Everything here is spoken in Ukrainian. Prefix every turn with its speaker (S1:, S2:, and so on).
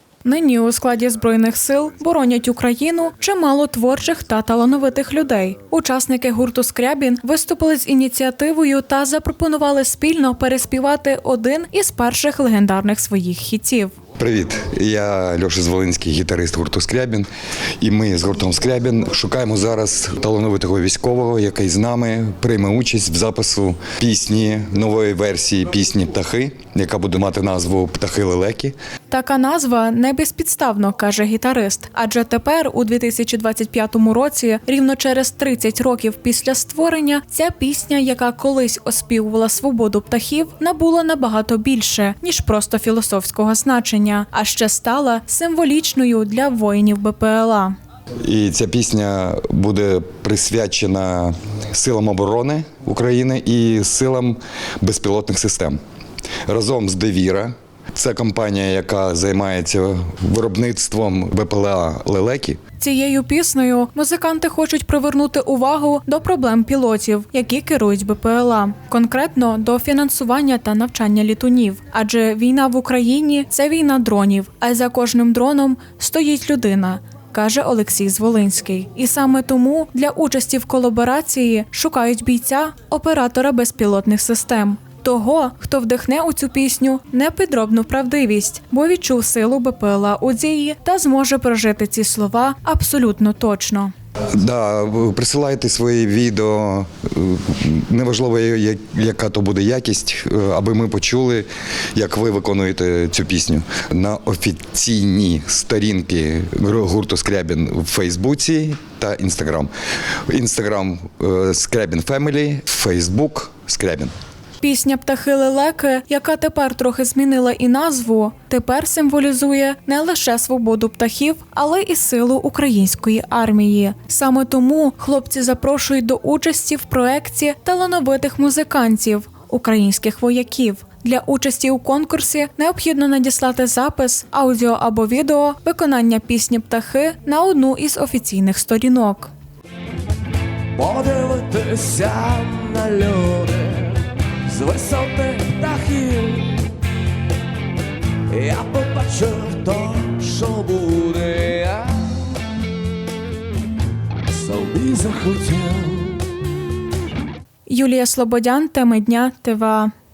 S1: Нині у складі збройних сил боронять Україну чимало творчих та талановитих людей. Учасники гурту Скрябін виступили з ініціативою та запропонували спільно переспівати один із перших легендарних своїх хітів.
S2: Привіт, я Льоша Зволинський, гітарист гурту Скрябін. І ми з гуртом Скрябін шукаємо зараз талановитого військового, який з нами прийме участь в запису пісні нової версії пісні Птахи, яка буде мати назву Птахи лелеки.
S1: Така назва не безпідставно, каже гітарист. Адже тепер, у 2025 році, рівно через 30 років після створення, ця пісня, яка колись оспівувала свободу птахів, набула набагато більше ніж просто філософського значення, а ще стала символічною для воїнів БПЛА.
S2: І ця пісня буде присвячена силам оборони України і силам безпілотних систем. Разом з Девіра. Це компанія, яка займається виробництвом БПЛА лелеки.
S1: Цією піснею музиканти хочуть привернути увагу до проблем пілотів, які керують БПЛА, конкретно до фінансування та навчання літунів. Адже війна в Україні це війна дронів, а за кожним дроном стоїть людина. Каже Олексій Зволинський, і саме тому для участі в колаборації шукають бійця оператора безпілотних систем. Того, хто вдихне у цю пісню непідробну правдивість, бо відчув силу БПЛА у дії та зможе прожити ці слова абсолютно точно.
S2: Да, присилайте свої відео, е, неважливо, яка то буде якість, е, аби ми почули, як ви виконуєте цю пісню. На офіційні сторінки гурту Скрябін в Фейсбуці та Інстаграм. Інстаграм е, Скрябін Фемілі, Фейсбук Скрябін.
S1: Пісня Птахи лелеки, яка тепер трохи змінила і назву, тепер символізує не лише свободу птахів, але і силу української армії. Саме тому хлопці запрошують до участі в проекті талановитих музикантів, українських вояків. Для участі у конкурсі необхідно надіслати запис, аудіо або відео виконання пісні Птахи на одну із офіційних сторінок.
S3: подивитися на люди з висоти птахів. Я побачив то, що буде я собі захотів.
S1: Юлія Слободян, теми дня ТВА.